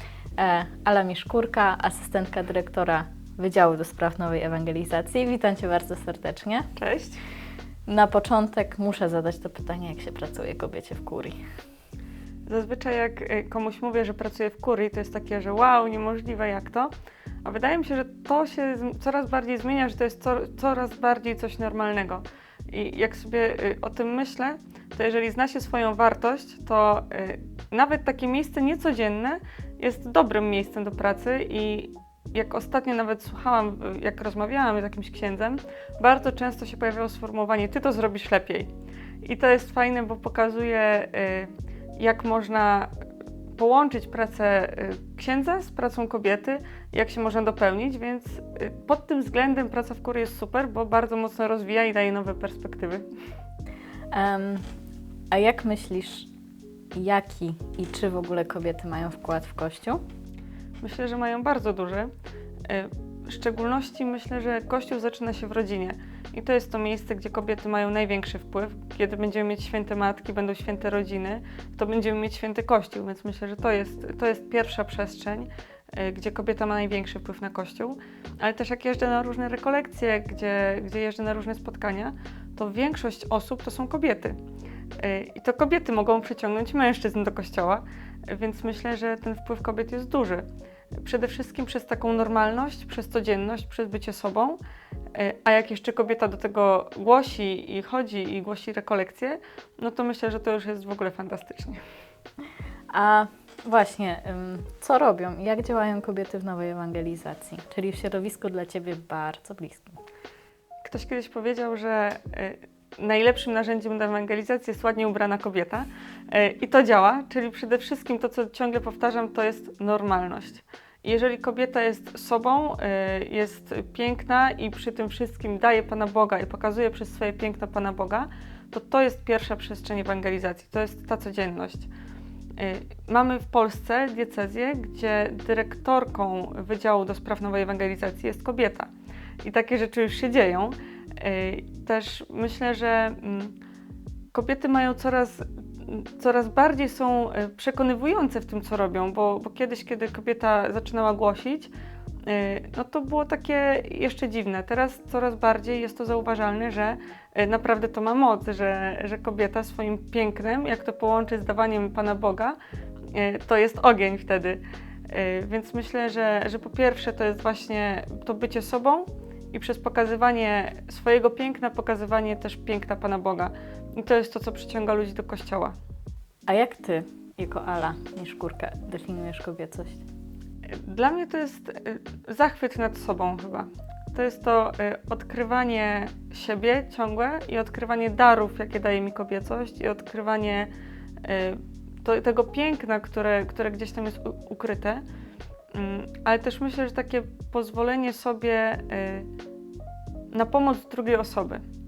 E, Ala Miszkurka, asystentka dyrektora Wydziału do Spraw Nowej Ewangelizacji. Witam Cię bardzo serdecznie. Cześć. Na początek muszę zadać to pytanie, jak się pracuje kobiecie w kurii. Zazwyczaj jak y, komuś mówię, że pracuję w kurii, to jest takie, że wow, niemożliwe jak to. A wydaje mi się, że to się coraz bardziej zmienia, że to jest co, coraz bardziej coś normalnego. I jak sobie y, o tym myślę, to jeżeli zna się swoją wartość, to y, nawet takie miejsce niecodzienne jest dobrym miejscem do pracy i jak ostatnio nawet słuchałam, jak rozmawiałam z jakimś księdzem, bardzo często się pojawiało sformułowanie ty to zrobisz lepiej. I to jest fajne, bo pokazuje y, jak można połączyć pracę y, księdza z pracą kobiety, jak się można dopełnić, więc y, pod tym względem praca w kurii jest super, bo bardzo mocno rozwija i daje nowe perspektywy. Em, a jak myślisz, jaki i czy w ogóle kobiety mają wkład w Kościół? Myślę, że mają bardzo duży. Y, W szczególności myślę, że Kościół zaczyna się w rodzinie. I to jest to miejsce, gdzie kobiety mają największy wpływ. Kiedy będziemy mieć święte matki, będą święte rodziny, to będziemy mieć święty Kościół. Więc myślę, że to jest, to jest pierwsza przestrzeń, y, gdzie kobieta ma największy wpływ na Kościół. Ale też jak jeżdżę na różne rekolekcje, gdzie, gdzie jeżdżę na różne spotkania, to większość osób to są kobiety. Y, I to kobiety mogą przyciągnąć mężczyzn do kościoła, więc myślę, że ten wpływ kobiet jest duży. Przede wszystkim przez taką normalność, przez codzienność, przez bycie sobą. Y, A jak jeszcze kobieta do tego głosi i chodzi i głosi rekolekcje, no to myślę, że to już jest w ogóle fantastycznie. A właśnie, co robią i jak działają kobiety w nowej ewangelizacji, czyli w środowisku dla Ciebie bardzo bliskim? Ktoś kiedyś powiedział, że y, najlepszym narzędziem do ewangelizacji jest ładnie ubrana kobieta Y, i to działa, czyli przede wszystkim to, co ciągle powtarzam, to jest normalność. Jeżeli kobieta jest sobą, y, jest piękna i przy tym wszystkim daje Pana Boga i pokazuje przez swoje piękno Pana Boga, to to jest pierwsza przestrzeń ewangelizacji, to jest ta codzienność. Y, Mamy w Polsce diecezję, gdzie dyrektorką Wydziału do Spraw Nowej Ewangelizacji jest kobieta. I takie rzeczy już się dzieją. Y, Też myślę, że mm, kobiety mają coraz, coraz bardziej są y, przekonywujące w tym, co robią, bo, bo kiedyś, kiedy kobieta zaczynała głosić, y, no to było takie jeszcze dziwne. Teraz coraz bardziej jest to zauważalne, że naprawdę to ma moc, że, że kobieta swoim pięknem, jak to połączy z dawaniem Pana Boga, to jest ogień wtedy. Więc myślę, że, że po pierwsze to jest właśnie to bycie sobą i przez pokazywanie swojego piękna, pokazywanie też piękna Pana Boga. I to jest to, co przyciąga ludzi do kościoła. A jak Ty, jako Ala Miszkurka, definiujesz kobiecość? Dla mnie to jest y, zachwyt nad sobą chyba. To jest to y, odkrywanie siebie ciągłe i odkrywanie darów, jakie daje mi kobiecość i odkrywanie y, to, tego piękna, które, które gdzieś tam jest ukryte. Mm, Ale też myślę, że takie pozwolenie sobie y, na pomoc drugiej osoby.